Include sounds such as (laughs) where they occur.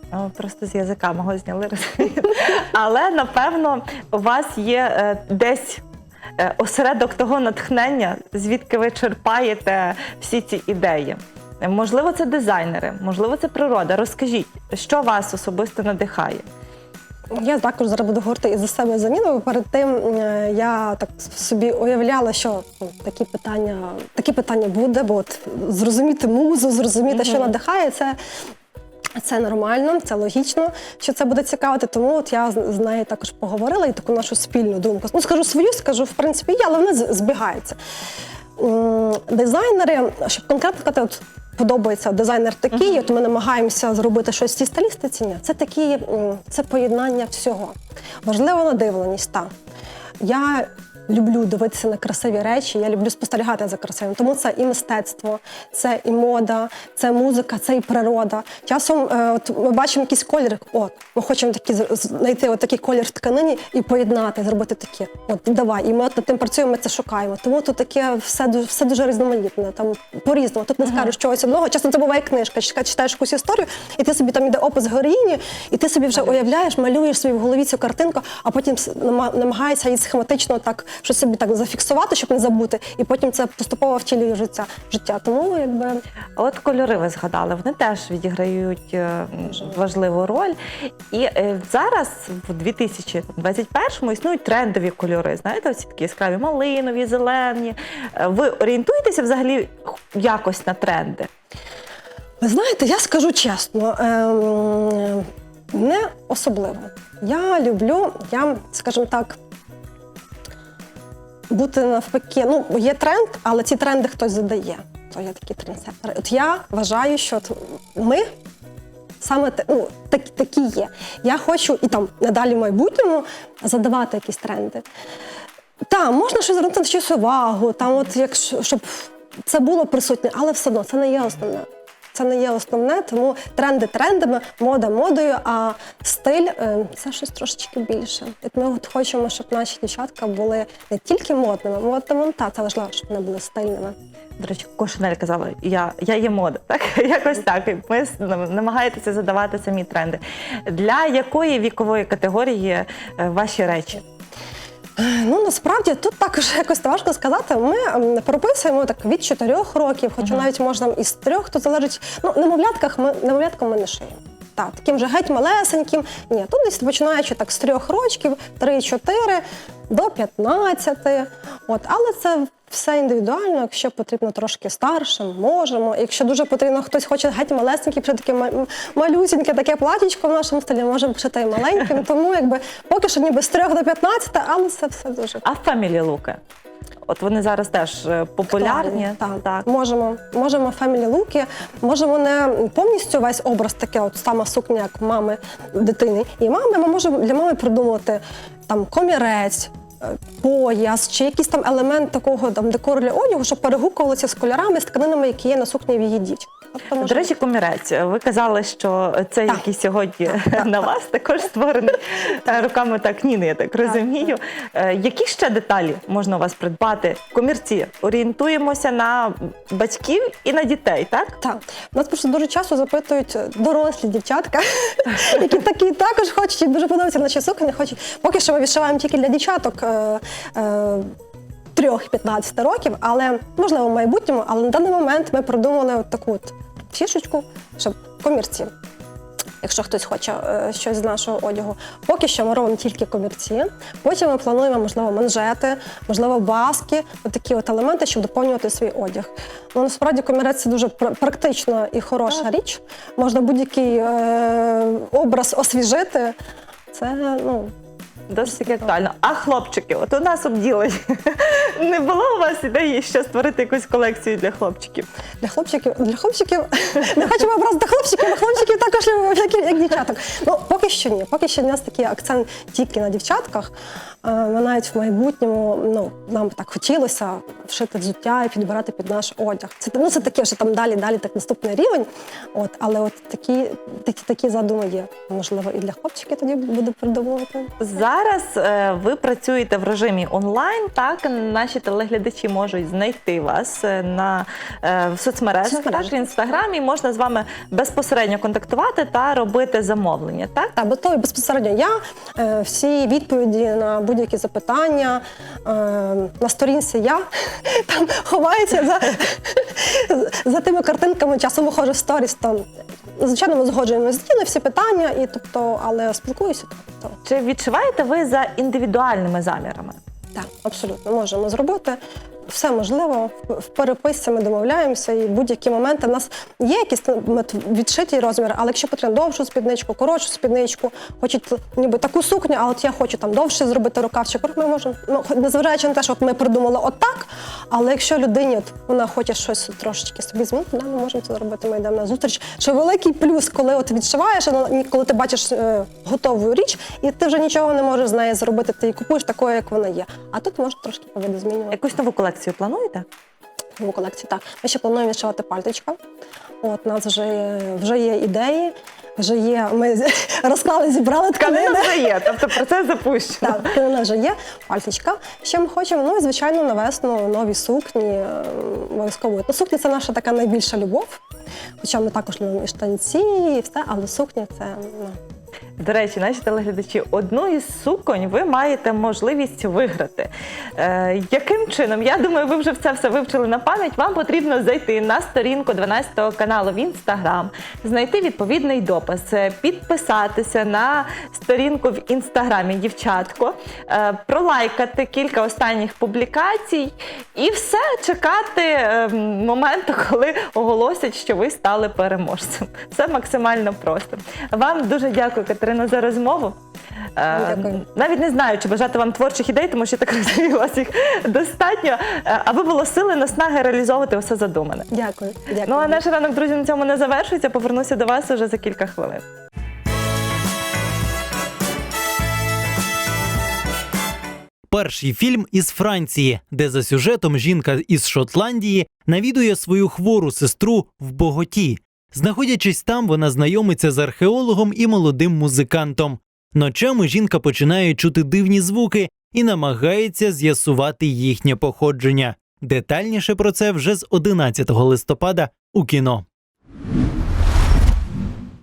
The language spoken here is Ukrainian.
О, Просто з язика мого зняли. Але напевно у вас є е, десь е, осередок того натхнення, звідки ви черпаєте всі ці ідеї. Можливо, це дизайнери, можливо, це природа. Розкажіть, що вас особисто надихає? Я також зараз буду говорити і за себе і за Ніну. Перед тим е, я так собі уявляла, що ну, такі питання, такі питання буде, бо от зрозуміти музу, зрозуміти, що надихає, це. Це нормально, це логічно, що це буде цікавити. Тому от я з нею також поговорила і таку нашу спільну думку. Ну, скажу свою, скажу, в принципі, я, але вони з- збігаються. М, Дизайнери, щоб конкретно сказати, от подобається дизайнер такий, от ми намагаємося зробити щось в цій стилістиці. Ні, це такі, це поєднання всього. Важлива надивленість, так. Я люблю дивитися на красиві речі, я люблю спостерігати за красивим. Тому це і мистецтво, це і мода, це музика, це і природа. Часом е, от ми бачимо якийсь колір, от ми хочемо такі знайти от такий колір в тканині і поєднати, зробити таке. От давай, і ми от над тим працюємо, ми це шукаємо. Тому тут таке все дуже все дуже різноманітне. Там по-різному. Тут не скажеш чогось одного. Часто це буває книжка. Чита- Читаєш якусь історію, і ти собі там іде опис героїні, і ти собі вже уявляєш, малюєш собі в голові цю картинку, а потім с- нама- намагаєшся її схематично так щось собі так зафіксувати, щоб не забути, і потім це поступово втілює життя. життя. Тому якби От кольори ви згадали, вони теж відіграють е, важливу роль. І е, зараз, в 2021-му, існують трендові кольори. Знаєте, ось такі яскраві малинові, зелені. Е, Ви орієнтуєтеся взагалі якось на тренди? Ви знаєте, я скажу чесно, ем, не особливо. Я люблю, я, скажімо так, бути навпаки. Ну, є тренд, але ці тренди хтось задає. То я такі трендсеттери. От я вважаю, що от ми саме ну, так, такі є. Я хочу і там надалі в майбутньому задавати якісь тренди. Так, можна щось звернути на щось увагу, там, от якщо щоб це було присутнє, але все одно це не є основне. Це не є основне, тому тренди трендами, мода модою, а стиль е, це щось трошечки більше. От ми от хочемо, щоб наші дівчатка були не тільки модними, модними, та це важливо, щоб вони були стильними. До речі, Кошанель казала, я, я є мода, (laughs) так? Якось так. Ви намагаєтеся задавати самі тренди. Для якої вікової категорії е, ваші речі? Ну насправді тут також (laughs) якось важко сказати. Ми прописуємо так від 4 років, хоча навіть можна із трьох, то залежить. Ну, немовлятках ми немовляткам ми не шиємо. Та, таким же геть малесеньким. Ні, тут десь починаючи так з трьох років, 3-4 до 15. От, але це Все індивідуально, якщо потрібно трошки старшим, можемо. Якщо дуже потрібно, хтось хоче геть малесенький, вже таке малюсіньке, таке платічко в нашому стилі, можемо пошити і маленьким. (laughs) Тому якби поки що ніби з 3 до 15, але це все дуже А фемілі луки? От вони зараз теж е, популярні. Так, так. Можемо, можемо фемілі луки, можемо не повністю весь образ таке, от сама сукня, як мами дитини. І мами ми можемо для мами придумати там комірець. Пояс чи якийсь там елемент такого там декору для одягу, щоб перегукувалося з кольорами, з тканинами, які є на сукні в її діті. Тобто, До речі, комірець. Ви казали, що цей, Так. який сьогодні на вас, також створений е, руками так Ніни, я так розумію. Е, Які ще деталі можна у вас придбати? Комірці орієнтуємося на батьків і на дітей, так? Так, нас просто дуже часто запитують дорослі дівчатка, які такі також хочуть і дуже подобаються наші сукні. Хочуть. Поки що ми відшиваємо тільки для дівчаток. Е, е, 3-15 років, але можливо в майбутньому, але на даний момент ми придумали от таку от фішечку, щоб комірці. Якщо хтось хоче е, щось з нашого одягу, поки що ми робимо тільки комірці. Потім ми плануємо, можливо, манжети, можливо, баски, такі от елементи, щоб доповнювати свій одяг. Ну насправді комірець це дуже пр- практична і хороша річ. Можна будь-який е, образ освіжити. Це ну Досить актуально. А хлопчики, от у нас обділені. (laughs) Не було у вас ідеї ще створити якусь колекцію для хлопчиків? Для хлопчиків, для хлопчиків не хочемо образити хлопчиків, а хлопчиків також любимо, як, дівчаток. Ну поки що ні. Поки що у нас такий акцент тільки на дівчатках. Ми навіть в майбутньому ну нам так хотілося вшити взуття і підбирати під наш одяг. Це ну це таке вже там далі, далі так наступний рівень. От, але от такі, такі, такі задуми є. Можливо, і для хлопчиків тоді буду придумувати. Зараз е, ви працюєте в режимі онлайн. Так наші телеглядачі можуть знайти вас е, на е, в соцмережах, Соцмережах. так в інстаграмі. Можна з вами безпосередньо контактувати та робити замовлення. Так Так, бо безпосередньо я е, всі відповіді на будь-які запитання е, на сторінці я (laughs) там ховаюся за, (laughs) за тими картинками, часом виходжу в сторіс. Там звичайно ми згоджуємося з Діною всі питання, і тобто, але спілкуюся. Тобто, чи відчуваєте ви за індивідуальними замірами? так, абсолютно можемо зробити. Все можливо, в- в переписці ми домовляємося, і будь-які моменти. У нас є якісь відшиті розміри, але якщо потрібно довшу спідничку, коротшу спідничку, хочуть ніби таку сукню, а от я хочу там довше зробити рукавчик, ми можемо, ну незважаючи на те, що от ми придумали отак, але якщо людині от, вона хоче щось трошечки собі змінити, да, ми можемо це зробити. Ми йдемо на зустріч. Що великий плюс, коли от відшиваєш, а коли ти бачиш е, готову річ, і ти вже нічого не можеш з нею зробити. Ти її купуєш такою, як вона є. А тут можна трошки повидозмінювати Якусь нову колекцію плануєте? нову колекцію. Так, ми ще плануємо відшивати пальтичка. От у нас вже є, вже є ідеї, вже є. Ми (laughs) розклали, зібрали тканини. Тканина вже є, тобто процес запущено. Так, тканина вже є, пальтичка. Ще ми хочемо, ну і звичайно, на весну нові сукні. е, Обов'язково. Ну, сукні це наша така найбільша любов. Хоча ми також любимо і штанці, і все, але сукні це ну, До речі, наші телеглядачі, одну із суконь ви маєте можливість виграти. Е, яким чином? Я думаю, ви вже це все вивчили на пам'ять. Вам потрібно зайти на сторінку 12 каналу в інстаграм, знайти відповідний допис, е, підписатися на сторінку в інстаграмі дівчатко, е, пролайкати кілька останніх публікацій і все чекати е, моменту, коли оголосять, що ви стали переможцем. Це максимально просто. Вам дуже дякую, Катерина, за розмову. Е, Дякую. Навіть не знаю, чи бажати вам творчих ідей, тому що так (laughs) розумію, у вас їх достатньо, е, аби було сили наснаги реалізовувати все задумане. дякую. дякую. Ну а наш ранок, друзі, на цьому не завершується. Повернуся до вас уже за кілька хвилин. Перший фільм із Франції, де за сюжетом жінка із Шотландії навідує свою хвору сестру в Боготі. Знаходячись там, вона знайомиться з археологом і молодим музикантом. Ночами жінка починає чути дивні звуки і намагається з'ясувати їхнє походження. Детальніше про це вже з 11 листопада у кіно.